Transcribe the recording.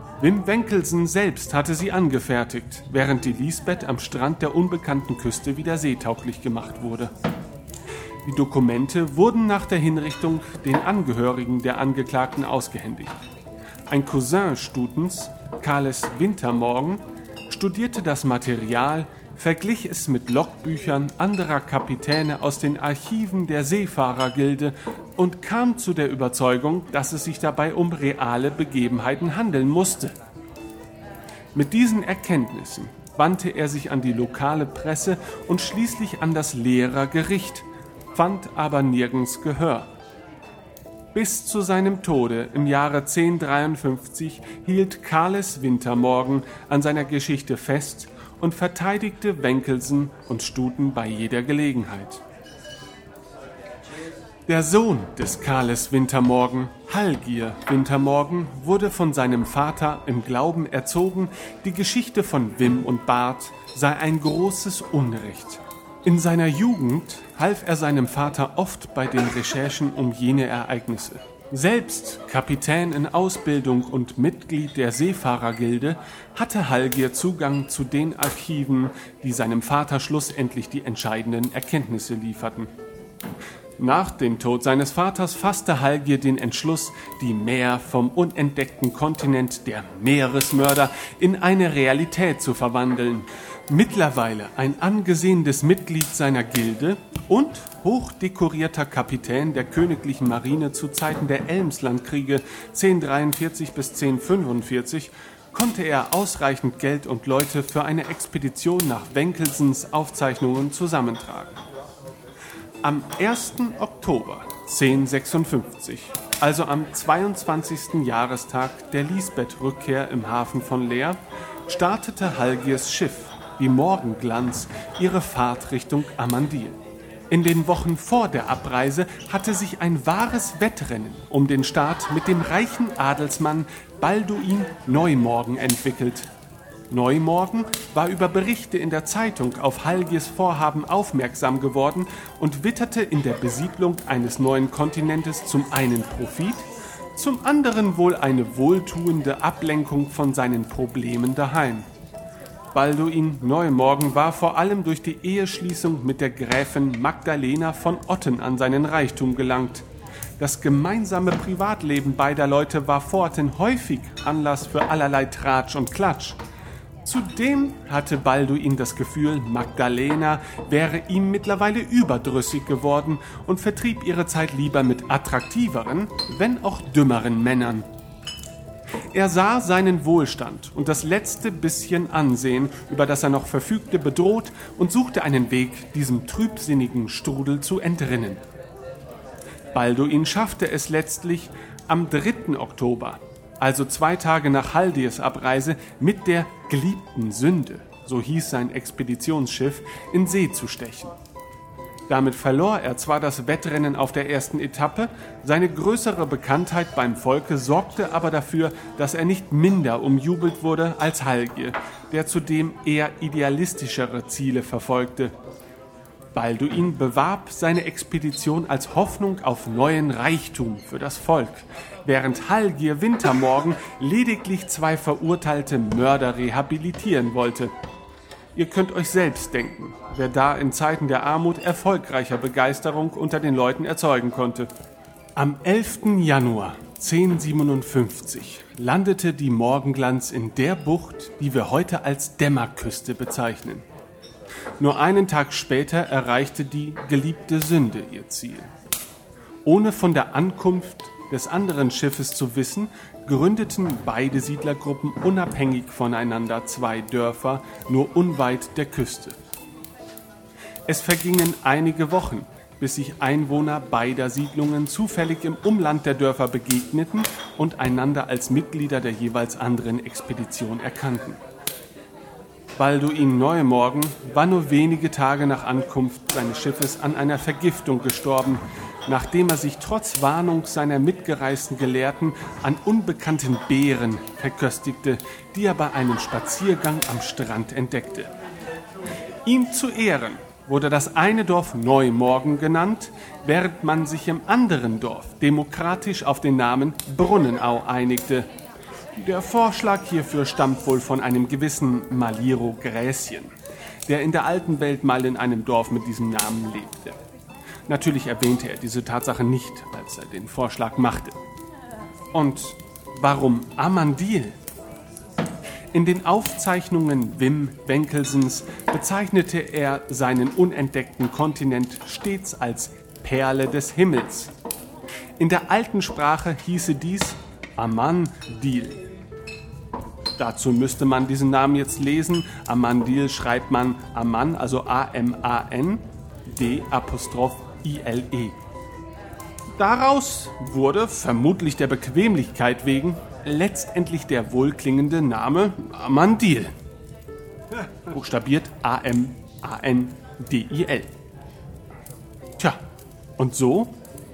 Wim Wenkelsen selbst hatte sie angefertigt, während die Lisbeth am Strand der unbekannten Küste wieder seetauglich gemacht wurde. Die Dokumente wurden nach der Hinrichtung den Angehörigen der Angeklagten ausgehändigt. Ein Cousin Stutens, Carles Wintermorgen, studierte das Material, verglich es mit Logbüchern anderer Kapitäne aus den Archiven der Seefahrergilde und kam zu der Überzeugung, dass es sich dabei um reale Begebenheiten handeln musste. Mit diesen Erkenntnissen wandte er sich an die lokale Presse und schließlich an das Lehrergericht, fand aber nirgends Gehör. Bis zu seinem Tode im Jahre 1053 hielt Carles Wintermorgen an seiner Geschichte fest und verteidigte Wenkelsen und Stuten bei jeder Gelegenheit. Der Sohn des Carles Wintermorgen, Hallgier Wintermorgen, wurde von seinem Vater im Glauben erzogen, die Geschichte von Wim und Bart sei ein großes Unrecht In seiner Jugend half er seinem Vater oft bei den Recherchen um jene Ereignisse. Selbst Kapitän in Ausbildung und Mitglied der Seefahrergilde hatte Hallgier Zugang zu den Archiven, die seinem Vater schlussendlich die entscheidenden Erkenntnisse lieferten. Nach dem Tod seines Vaters fasste Hallgier den Entschluss, die Meer vom unentdeckten Kontinent der Meeresmörder in eine Realität zu verwandeln mittlerweile ein angesehenes Mitglied seiner Gilde und hochdekorierter Kapitän der königlichen Marine zu Zeiten der Elmslandkriege 1043 bis 1045, konnte er ausreichend Geld und Leute für eine Expedition nach Wenkelsens Aufzeichnungen zusammentragen. Am 1. Oktober 1056, also am 22. Jahrestag der Lisbeth-Rückkehr im Hafen von Leer, startete Halgiers Schiff wie Morgenglanz ihre Fahrt Richtung Amandil. In den Wochen vor der Abreise hatte sich ein wahres Wettrennen um den Start mit dem reichen Adelsmann Balduin Neumorgen entwickelt. Neumorgen war über Berichte in der Zeitung auf Halgiers Vorhaben aufmerksam geworden und witterte in der Besiedlung eines neuen Kontinentes zum einen Profit, zum anderen wohl eine wohltuende Ablenkung von seinen Problemen daheim. Balduin Neumorgen war vor allem durch die Eheschließung mit der Gräfin Magdalena von Otten an seinen Reichtum gelangt. Das gemeinsame Privatleben beider Leute war fortan häufig Anlass für allerlei Tratsch und Klatsch. Zudem hatte Balduin das Gefühl, Magdalena wäre ihm mittlerweile überdrüssig geworden und vertrieb ihre Zeit lieber mit attraktiveren, wenn auch dümmeren Männern. Er sah seinen Wohlstand und das letzte bisschen Ansehen, über das er noch verfügte, bedroht und suchte einen Weg, diesem trübsinnigen Strudel zu entrinnen. Balduin schaffte es letztlich am 3. Oktober, also zwei Tage nach Haldirs Abreise, mit der geliebten Sünde, so hieß sein Expeditionsschiff, in See zu stechen. Damit verlor er zwar das Wettrennen auf der ersten Etappe, seine größere Bekanntheit beim Volke sorgte aber dafür, dass er nicht minder umjubelt wurde als Halgier, der zudem eher idealistischere Ziele verfolgte. Balduin bewarb seine Expedition als Hoffnung auf neuen Reichtum für das Volk, während Halgier Wintermorgen lediglich zwei verurteilte Mörder rehabilitieren wollte. Ihr könnt euch selbst denken, wer da in Zeiten der Armut erfolgreicher Begeisterung unter den Leuten erzeugen konnte. Am 11. Januar 1057 landete die Morgenglanz in der Bucht, die wir heute als Dämmerküste bezeichnen. Nur einen Tag später erreichte die geliebte Sünde ihr Ziel. Ohne von der Ankunft des anderen Schiffes zu wissen, gründeten beide Siedlergruppen unabhängig voneinander zwei Dörfer nur unweit der Küste. Es vergingen einige Wochen, bis sich Einwohner beider Siedlungen zufällig im Umland der Dörfer begegneten und einander als Mitglieder der jeweils anderen Expedition erkannten. Balduin Neumorgen war nur wenige Tage nach Ankunft seines Schiffes an einer Vergiftung gestorben, nachdem er sich trotz Warnung seiner mitgereisten Gelehrten an unbekannten Beeren verköstigte, die er bei einem Spaziergang am Strand entdeckte. Ihm zu Ehren wurde das eine Dorf Neumorgen genannt, während man sich im anderen Dorf demokratisch auf den Namen Brunnenau einigte. Der Vorschlag hierfür stammt wohl von einem gewissen Maliro Gräschen, der in der alten Welt mal in einem Dorf mit diesem Namen lebte. Natürlich erwähnte er diese Tatsache nicht, als er den Vorschlag machte. Und warum Amandil? In den Aufzeichnungen Wim Wenkelsens bezeichnete er seinen unentdeckten Kontinent stets als Perle des Himmels. In der alten Sprache hieße dies Amandil. Dazu müsste man diesen Namen jetzt lesen. Amandil schreibt man Aman, also A-M-A-N, D Apostroph ILE. Daraus wurde, vermutlich der Bequemlichkeit wegen, letztendlich der wohlklingende Name Amandil. Buchstabiert A-M-A-N-D-I-L. Tja, und so